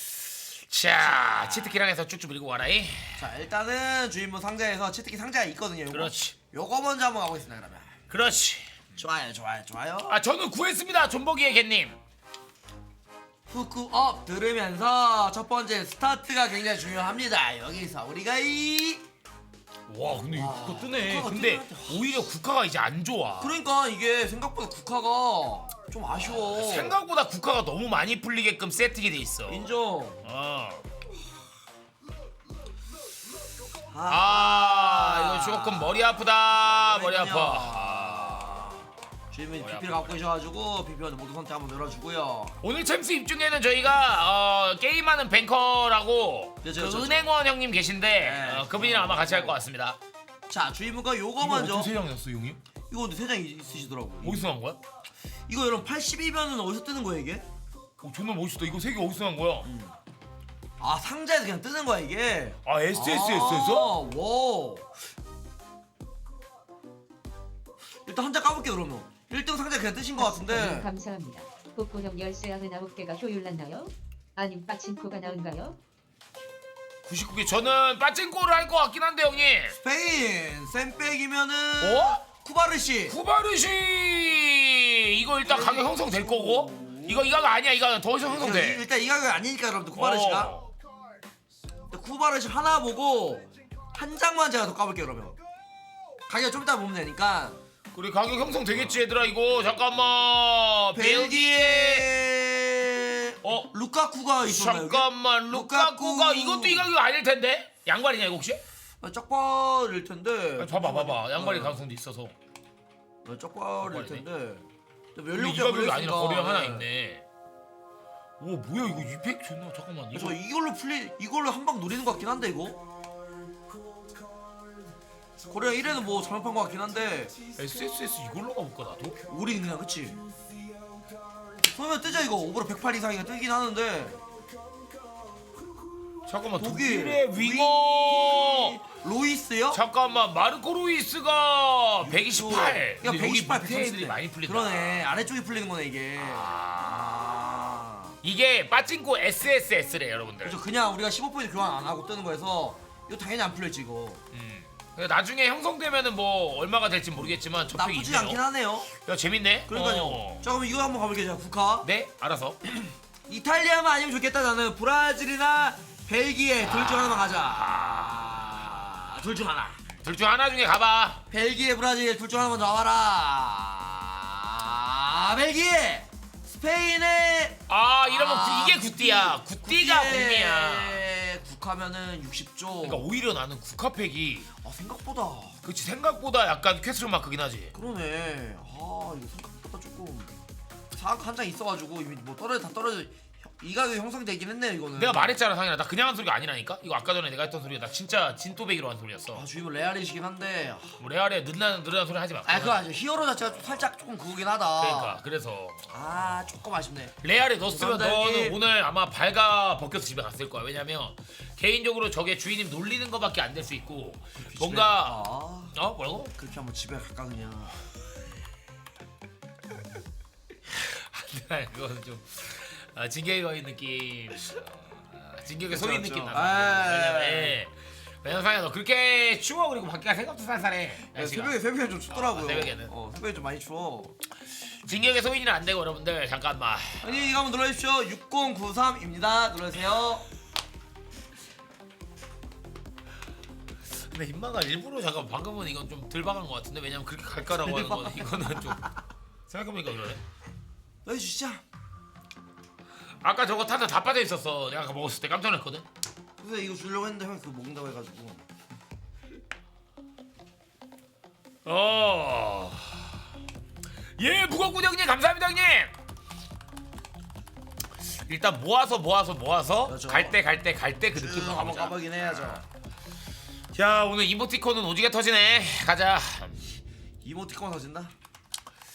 자, 치트키랑 해서 쭉쭉 밀고 와라이. 자 일단은 주인분 상자에서 치트키 상자가 있거든요. 요거. 그렇지. 요거 먼저 한번 가보겠습니다 그러면. 그렇지. 좋아요 좋아요 좋아요. 아, 저는 구했습니다. 존버기의 개님. 후크업 들으면서 첫 번째 스타트가 굉장히 중요합니다. 여기서 우리가 이 와, 근데 와, 이거 뜨네. 국화가 근데 와. 오히려 국화가 이제 안 좋아. 그러니까 이게 생각보다 국화가 좀 아쉬워. 생각보다 국화가 너무 많이 풀리게끔 세팅이 돼 있어. 인정. 어. 아, 아, 이거 조금 머리 아프다. 머리 아파. 머리 PP를 갖고 계셔가지고 PP한테 모두 선택 한번 열어주고요. 오늘 챔스 입중에는 저희가 어, 게임하는 뱅커라고 그렇죠, 그 그렇죠. 은행원 형님 계신데 네. 어, 그분이랑 아마 같이 할 것 같습니다. 자 주인분과 요거 먼저 장이었어, 형님? 이거 근데 세장 있으시더라고. 어디서 난 거야? 이거 여러분 82변은 어디서 뜨는 거야 이게? 어, 존나 멋있다. 이거 세 개 어디서 난 거야? 아 상자에서 그냥 뜨는 거야 이게. 아 SSS에서? 아, 와. 일단 한장 까볼게 그러면. 1등 상자 그냥 뜨신 거 같은데. 감사합니다. 복고형 열쇠 99개가 효율났나요? 아님 빠친코가 나은가요? 99개 저는 빠찡코를 할 것 같긴 한데 형님. 스페인 쌤백이면은 어? 쿠바르시. 쿠바르시 이거 일단 가격 형성될 거고 이거 이거 아니야 이거 더 이상 이- 형성돼. 일단 이 가격 아니니까 여러분들 쿠바르시가. 어. 근데 쿠바르시 하나 보고 한 장만 제가 더 까볼게요 그러면. 가격 좀 이따 보면 되니까. 그래 가격 형성 되겠지 얘들아 이거 잠깐만 벨기에 어 루카쿠가 있었나요? 여기? 잠깐만 루카쿠가 루카쿠. 이것도 이 가격 아닐 텐데 양발이냐 이거 혹시? 아, 쩍발일 텐데. 봐봐 봐봐 양발이 어. 가능성도 있어서 어, 쩍발일 쩍발이네. 텐데. 근데 이 가격이 아니라 거리가 하나 네. 있네 오 뭐야 이거 200 존나 잠깐만 이거 저 이걸로 플레이 이걸로 한 방 노리는 것 같긴 한데 이거. 코리아 1회는 뭐 잘못한 것 같긴 한데 SSS 이걸로 가볼까 나도? 우리는 그냥 그치. 그러면 뜨죠 이거 오버로 108 이상이가 뜨긴 하는데 잠깐만 독일 독일의 윙어 로이스요? 잠깐만 마르코 루이스가 128 그러니까 근데 여기 128, 밑에 130 애들이 많이 풀린다 그러네 아래쪽이 풀리는 거네 이게. 아. 아. 이게 빠찡코 SSS래 여러분들 그래서 그냥 우리가 15포인트 교환 안 하고 뜨는 거여서 이거 당연히 안 풀렸지 이거. 음. 근데 나중에 형성되면은 뭐 얼마가 될지 모르겠지만 저쪽이 나쁘지 있네요 않긴 하네요. 야 재밌네 그러니까요. 어. 자 그럼 이거 한번 가볼게요. 제가 국화. 네 알아서 이탈리아만 아니면 좋겠다 나는 브라질이나 벨기에 둘 중 하나만 가자. 아. 둘 중 하나. 둘 중 하나 중에 가봐 벨기에 브라질 둘 중 하나만 나와라. 벨기에 스페인의 아 이러면 아, 구- 이게 굿띠야 굿띠가 공이야 국하면은 60조. 그러니까 오히려 나는 국화팩이 아 생각보다 그치 생각보다 약간 퀘스트 마크긴 하지 그러네. 아 이거 생각보다 조금 사각 한장 있어가지고 이미 뭐 떨어져 다 떨어져 이 가격 형성되긴 했네요 이거는. 내가 말했잖아 상현아 나 그냥 한 소리가 아니라니까 이거 아까 전에 내가 했던 소리가 나 진짜 진또배기로 한 소리였어 아 주임은 레알이시긴 한데. 아, 뭐 레알에 늦는 느리는 소리 하지 마 아 그거 아니죠 히어로 자체가 좀 살짝 조금 그거긴 하다. 그러니까 그래서 아 조금 아쉽네. 레알에 넣었으면 감사합니다, 너는 형님. 오늘 아마 발가 벗겨서 집에 갔을 거야 왜냐면 개인적으로 저게 주인님 놀리는 거밖에 안 될 수 있고 뭔가 아 어 뭐라고? 그렇게 한번 집에 갈까 그냥. 그거는 좀 아, 진격의 거인 느낌 어, 아, 진격의 그쵸, 소인 그쵸. 느낌 아, 나서 왜냐면 예. 왜냐면 상현아 너 그렇게 추워 그리고 밖에가 생각도 쌀쌀해 날씨가. 새벽에 새벽에 좀 춥더라고요. 아, 새벽에는. 어 새벽에 좀 많이 추워. 진격의 소인이는 안 되고 여러분들 잠깐만 아니 이거 한번 눌러주십시오. 6093입니다. 눌러주세요. 근데 힘마가 일부러 잠깐 방금은 이건 좀 덜박한 것 같은데 왜냐면 그렇게 갈까라고 하는 건 이거는 좀 생각해보니까 그러네 넣어주시죠. 아까 저거 타자 다 빠져 있었어 내가 아까 먹었을 때 깜짝 놀랐거든 그래서 이거 주려고 했는데 형이 그거 먹는다고 해가지고. 어. 예, 무겁군 형님 감사합니다 형님. 일단 모아서 모아서 모아서 그렇죠. 갈 때 갈 때 갈 때그쭉 느낌으로 한번 가보자. 까보긴 해야죠. 자 오늘 이모티콘은 오지게 터지네. 가자. 이모티콘 터진다.